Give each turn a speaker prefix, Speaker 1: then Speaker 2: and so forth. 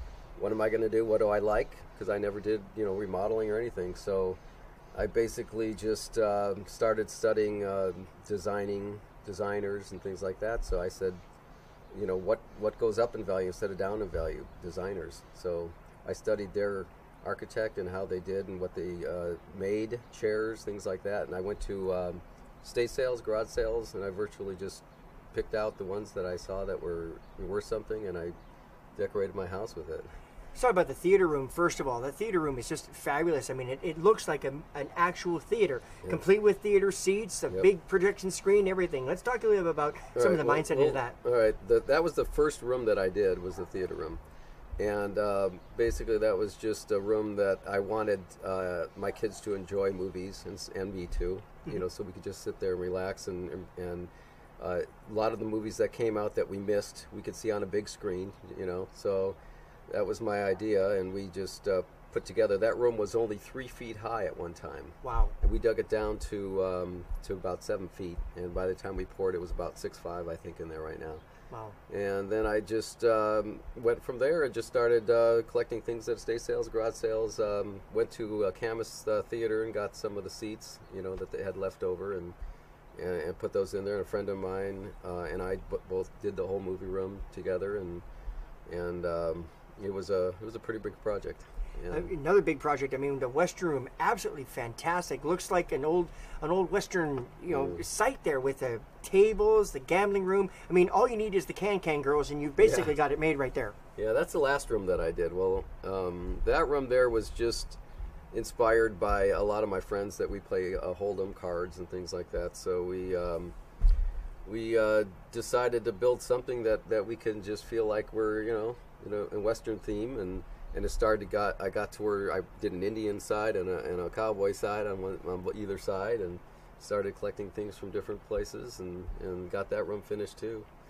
Speaker 1: what am I going to do? What do I like? Because I never did, you know, remodeling or anything. So I basically just um started studying uh, designing designers and things like that. So I said, you know, what what goes up in value instead of down in value? Designers. So I studied their architect and how they did and what they uh, made chairs, things like that. And I went to um, state sales, garage sales, and I virtually just picked out the ones that I saw that were were worth something, and I decorated my house with it.
Speaker 2: Let's talk about the theater room first of all. The theater room is just fabulous. I mean, it, it looks like a, an actual theater, complete with theater seats, a
Speaker 1: Yep.
Speaker 2: big projection screen, everything. Let's talk a little bit about some of the
Speaker 1: All right,
Speaker 2: mindset
Speaker 1: well,
Speaker 2: into that.
Speaker 1: All right, the, that was the first room that I did was the theater room, and um, basically that was just a room that I wanted uh, my kids to enjoy movies and, and me too. You know, so we could just sit there and relax and and. and uh, a lot of the movies that came out that we missed, we could see on a big screen, you know. So that was my idea, and we just uh, put together. That room was only three feet high at one time.
Speaker 2: Wow.
Speaker 1: And we dug it down to um, to about seven feet, and by the time we poured, it was about six five, I think, in there right now.
Speaker 2: Wow.
Speaker 1: And then I just um, went from there and just started uh, collecting things at estate sales, garage sales. Um, went to uh, Camus uh, Theater and got some of the seats, you know, that they had left over, and and, and put those in there. And a friend of mine uh, and I b- both did the whole movie room together, and and um, it was a it was a pretty big project. And-
Speaker 2: Another big project. I mean, the Western Room, absolutely fantastic. Looks like an old, an old Western, you know,
Speaker 1: Mm.
Speaker 2: site there with the tables, the gambling room. I mean, all you need is the Can Can Girls, and you've basically
Speaker 1: Yeah.
Speaker 2: got it made right there.
Speaker 1: Yeah, that's the last room that I did. Well, um, that room there was just inspired by a lot of my friends that we play uh, Hold'em cards and things like that. So we um, we uh, decided to build something that, that we can just feel like we're you know you know in Western theme and. And it started. To got I got to where I did an Indian side and a, and a cowboy side on, one, on either side, and started collecting things from different places, and, and got that room finished too.